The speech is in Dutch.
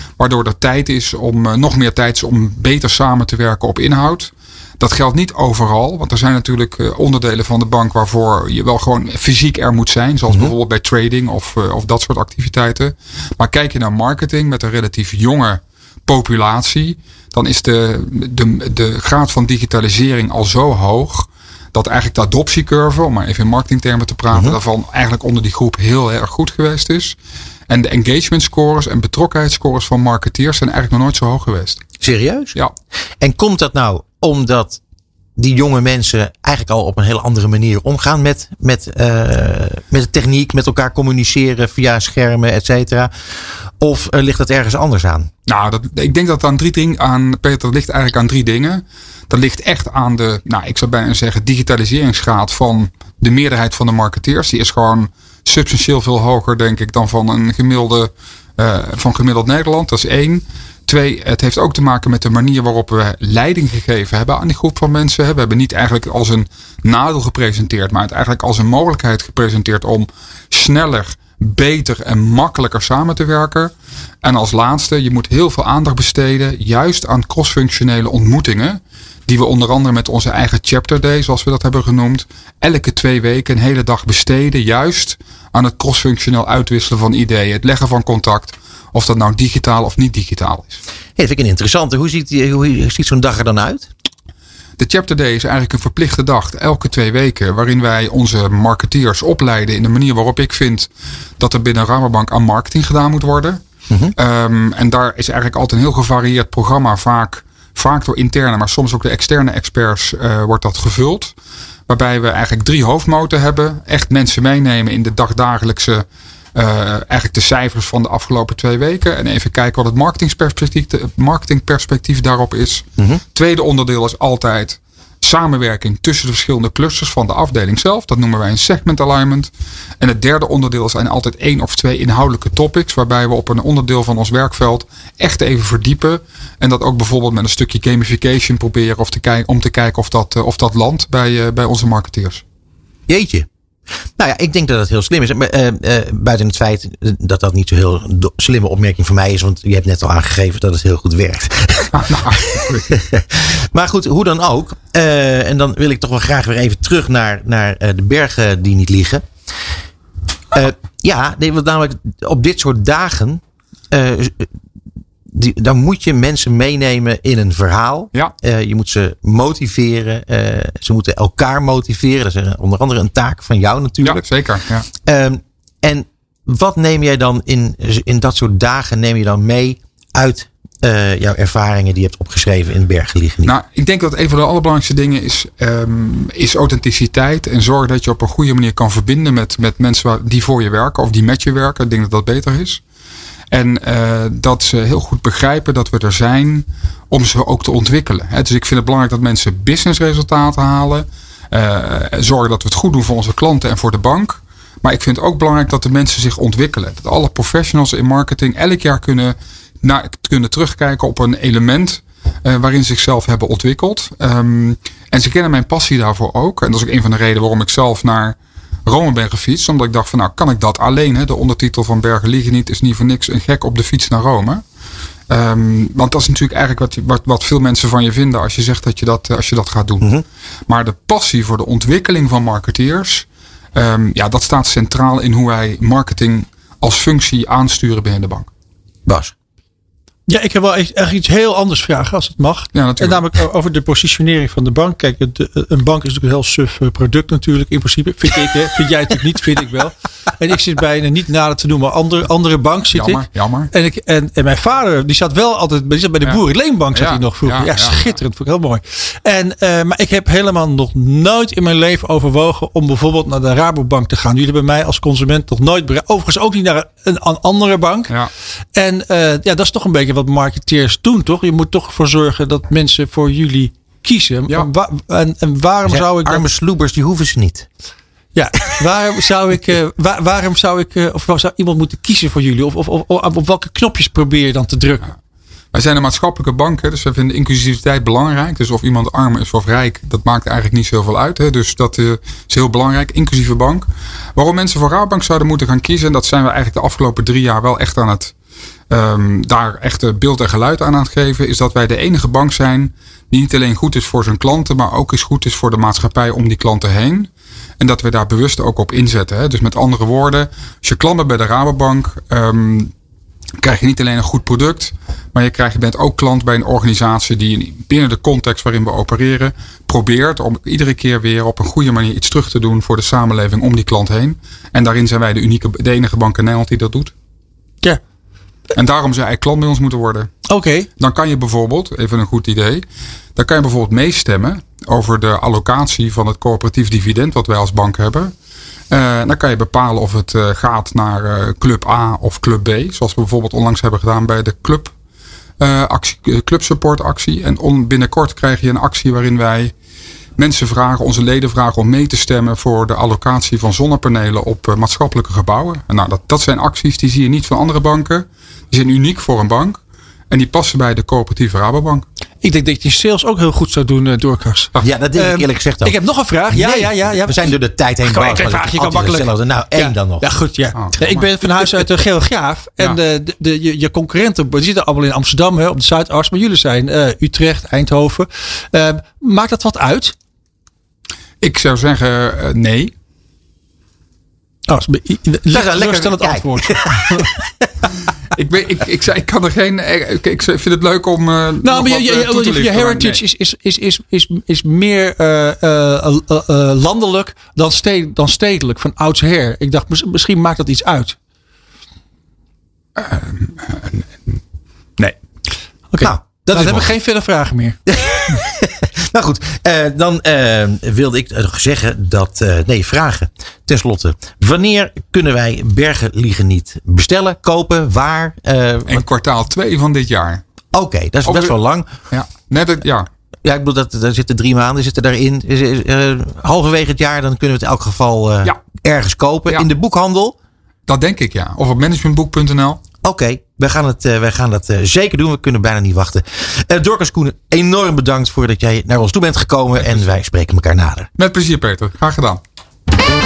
Waardoor er tijd is om eh, nog meer tijd is om beter samen te werken op inhoud. Dat geldt niet overal, want er zijn natuurlijk eh, onderdelen van de bank waarvoor je wel gewoon fysiek er moet zijn. Zoals bijvoorbeeld bij trading of, of dat soort activiteiten. Maar kijk je naar marketing met een relatief jonge populatie, dan is de, de, de graad van digitalisering al zo hoog. Dat eigenlijk de adoptiecurve, om maar even in marketingtermen te praten, daarvan eigenlijk onder die groep heel erg goed geweest is. En de engagement scores en betrokkenheidsscores van marketeers zijn eigenlijk nog nooit zo hoog geweest. Serieus? Ja, En komt dat nou omdat die jonge mensen eigenlijk al op een hele andere manier omgaan met, met, eh, met de techniek, met elkaar communiceren via schermen, et cetera? Of eh, ligt dat ergens anders aan? Nou, dat, ik denk dat aan drie dingen aan, Peter, dat ligt eigenlijk aan drie dingen. Dat ligt echt aan de, nou, ik zou bijna zeggen, digitaliseringsgraad van de meerderheid van de marketeers. Die is gewoon substantieel veel hoger, denk ik, dan van een gemiddelde, eh, van gemiddeld Nederland. Dat is één. Twee, het heeft ook te maken met de manier waarop we leiding gegeven hebben aan die groep van mensen. We hebben niet eigenlijk als een nadeel gepresenteerd, maar het eigenlijk als een mogelijkheid gepresenteerd om sneller, beter en makkelijker samen te werken. En als laatste, je moet heel veel aandacht besteden juist aan crossfunctionele ontmoetingen. Die we onder andere met onze eigen chapter day, zoals we dat hebben genoemd, elke twee weken een hele dag besteden. Juist aan het crossfunctioneel uitwisselen van ideeën, het leggen van contact. Of dat nou digitaal of niet digitaal is. Hey, vind ik een interessante. Hoe ziet, hoe ziet zo'n dag er dan uit? De Chapter Day is eigenlijk een verplichte dag, elke twee weken, waarin wij onze marketeers opleiden in de manier waarop ik vind dat er binnen Rabobank aan marketing gedaan moet worden. Ehm, en daar is eigenlijk altijd een heel gevarieerd programma, vaak, vaak door interne, maar soms ook de externe experts eh, wordt dat gevuld. Waarbij we eigenlijk drie hoofdmoten hebben. Echt mensen meenemen in de dagdagelijkse eh, eigenlijk de cijfers van de afgelopen twee weken. En even kijken wat het marketingperspectief, het marketingperspectief daarop is. Tweede onderdeel is altijd samenwerking tussen de verschillende clusters van de afdeling zelf. Dat noemen wij een segment alignment. En het derde onderdeel zijn altijd één of twee inhoudelijke topics. Waarbij we op een onderdeel van ons werkveld echt even verdiepen. En dat ook bijvoorbeeld met een stukje gamification proberen of te om te kijken of dat, eh, of dat landt bij, eh, bij onze marketeers. Jeetje. Nou ja, ik denk dat het heel slim is. Eh, eh, buiten het feit dat dat niet zo heel slimme opmerking van mij is. Want je hebt net al aangegeven dat het heel goed werkt. Nou, maar goed, hoe dan ook. eh, en dan wil ik toch wel graag weer even terug naar, naar de bergen die niet liegen. Ja, nee, want namelijk op dit soort dagen. Die, dan moet je mensen meenemen in een verhaal. Ja. Eh, je moet ze motiveren. eh, ze moeten elkaar motiveren. Dat is onder andere een taak van jou natuurlijk. ja, zeker. Ja. Ehm, en wat neem jij dan in, in dat soort dagen neem je dan mee uit eh, jouw ervaringen die je hebt opgeschreven in Bergen liggen? Nou, ik denk dat een van de allerbelangrijkste dingen is, ehm, is authenticiteit. En zorg dat je op een goede manier kan verbinden met, met mensen waar- die voor je werken of die met je werken. Ik denk dat dat beter is. En eh, dat ze heel goed begrijpen dat we er zijn om ze ook te ontwikkelen. Dus ik vind het belangrijk dat mensen businessresultaten halen. Eh, zorgen dat we het goed doen voor onze klanten en voor de bank. Maar ik vind het ook belangrijk dat de mensen zich ontwikkelen. Dat alle professionals in marketing elk jaar kunnen, naar, kunnen terugkijken op een element eh, waarin ze zichzelf hebben ontwikkeld. Ehm, en ze kennen mijn passie daarvoor ook. En dat is ook een van de redenen waarom ik zelf naar Rome ben gefietst. Omdat ik dacht van nou kan ik dat alleen. Hè? De ondertitel van Bergen liegen niet is niet voor niks een gek op de fiets naar Rome. Ehm, want dat is natuurlijk eigenlijk wat, wat, wat veel mensen van je vinden als je zegt dat je dat, eh, als je dat gaat doen. Maar de passie voor de ontwikkeling van marketeers, ehm, ja, dat staat centraal in hoe wij marketing als functie aansturen binnen de bank. Bas. Ja, ik heb wel echt, echt iets heel anders vragen, als het mag. Ja. En namelijk over de positionering van de bank. Kijk, het, eh, een bank is natuurlijk een heel suf eh, product natuurlijk, in principe. Vind ik, hè? Vind jij natuurlijk niet, vind ik wel. En ik zit bij een niet nader te noemen andere, andere bank zit Jammer, ik. jammer. En, ik en, en mijn vader, die zat wel altijd die zat bij de Ja. Boerenleenbank zat Ja, hij nog vroeger. Ja, schitterend. Vond ik heel mooi. En, eh, maar ik heb helemaal nog nooit in mijn leven overwogen om bijvoorbeeld naar de Rabobank te gaan. Jullie hebben mij als consument nog nooit bereikt. Overigens ook niet naar een, een andere bank. Ja. En eh, ja, dat is toch een beetje wat marketeers doen, toch? Je moet toch ervoor zorgen dat mensen voor jullie kiezen. Ja. En, wa- en, en waarom zou ik dan- arme sloebers, die hoeven ze niet. ja, waarom zou ik, eh, waar- waarom zou ik, eh, of zou iemand moeten kiezen voor jullie? Of, of, of, of op welke knopjes probeer je dan te drukken? Wij zijn een maatschappelijke bank, hè, dus we vinden inclusiviteit belangrijk. Dus of iemand arm is of rijk, dat maakt eigenlijk niet zoveel uit. Hè. Dus dat eh, is heel belangrijk, inclusieve bank. Waarom mensen voor Rabobank zouden moeten gaan kiezen, en dat zijn we eigenlijk de afgelopen drie jaar wel echt aan het, ehm, daar echt beeld en geluid aan aan het geven, is dat wij de enige bank zijn die niet alleen goed is voor zijn klanten, maar ook eens goed is voor de maatschappij om die klanten heen. En dat we daar bewust ook op inzetten. Hè. Dus met andere woorden, als je klant bent bij de Rabobank, ehm, krijg je niet alleen een goed product, maar je, krijgt, je bent ook klant bij een organisatie die binnen de context waarin we opereren probeert om iedere keer weer op een goede manier iets terug te doen voor de samenleving om die klant heen. En daarin zijn wij de, unieke, enige bank in Nederland die dat doet. Ja, En daarom zou hij klant bij ons moeten worden. oké. Dan kan je bijvoorbeeld, even een goed idee, dan kan je bijvoorbeeld meestemmen over de allocatie van het coöperatief dividend wat wij als bank hebben. Eh, dan kan je bepalen of het eh, gaat naar eh, club A of club B. Zoals we bijvoorbeeld onlangs hebben gedaan bij de club, actie, club support actie. En on, binnenkort krijg je een actie waarin wij mensen vragen, onze leden vragen om mee te stemmen voor de allocatie van zonnepanelen op maatschappelijke gebouwen. En nou, dat, dat zijn acties die zie je niet van andere banken. Die zijn uniek voor een bank. En die passen bij de coöperatieve Rabobank. Ik denk dat je sales ook heel goed zou doen, uh, Doorkas. Ja, dat denk ik Ehm, eerlijk gezegd ook. Ik heb nog een vraag. Ja, Nee, ja, ja. ja. We zijn door de tijd heen. Want vraagje, het is kan makkelijk. hetzelfde. Nou, één ja. dan nog. Ja, goed. Ja. Oh, ik ben van huis uit een geograaf. En Ja. de, de, de- je, je concurrenten, die zitten allemaal in Amsterdam, hè, op de Zuidas. Maar jullie zijn eh, Utrecht, Eindhoven. Eh, maakt dat wat uit? Ik zou zeggen eh, nee. Oh, is een be- lekker- kijk. antwoord. Ik, weet, ik, ik, zei, ik kan er geen. eh, Ik, ik vind het leuk om. eh, Nou, maar je, eh, je, toe te je, je lichten, maar heritage nee. is, is, is, is, is, is meer eh, eh, eh, eh, landelijk dan, sted, dan stedelijk, van oudsher. Ik dacht, mis- misschien maakt dat iets uit. Nee. Oké, Nou, dat dan is heb ik mooi. geen verder vragen meer. Nou goed, eh, dan eh, wilde ik zeggen dat. eh, nee, vragen. Ten slotte, wanneer kunnen wij Bergen Liegen niet bestellen, kopen, waar? En kwartaal 2 van dit jaar. Oké, dat is Over- best wel lang. Ja, net het jaar. Ja, ik bedoel, dat, daar zitten drie maanden zitten daarin. Halverwege het jaar, dan kunnen we het in elk geval Ja. ergens kopen. Ja. In de boekhandel. Dat denk ik ja. Of op managementboek.nl. Oké, wij gaan het, eh, wij gaan dat eh, zeker doen. We kunnen bijna niet wachten. Uh, Dorcas Koenen, enorm bedankt voor dat jij naar ons toe bent gekomen. En wij spreken elkaar nader. Met plezier Peter. Graag gedaan.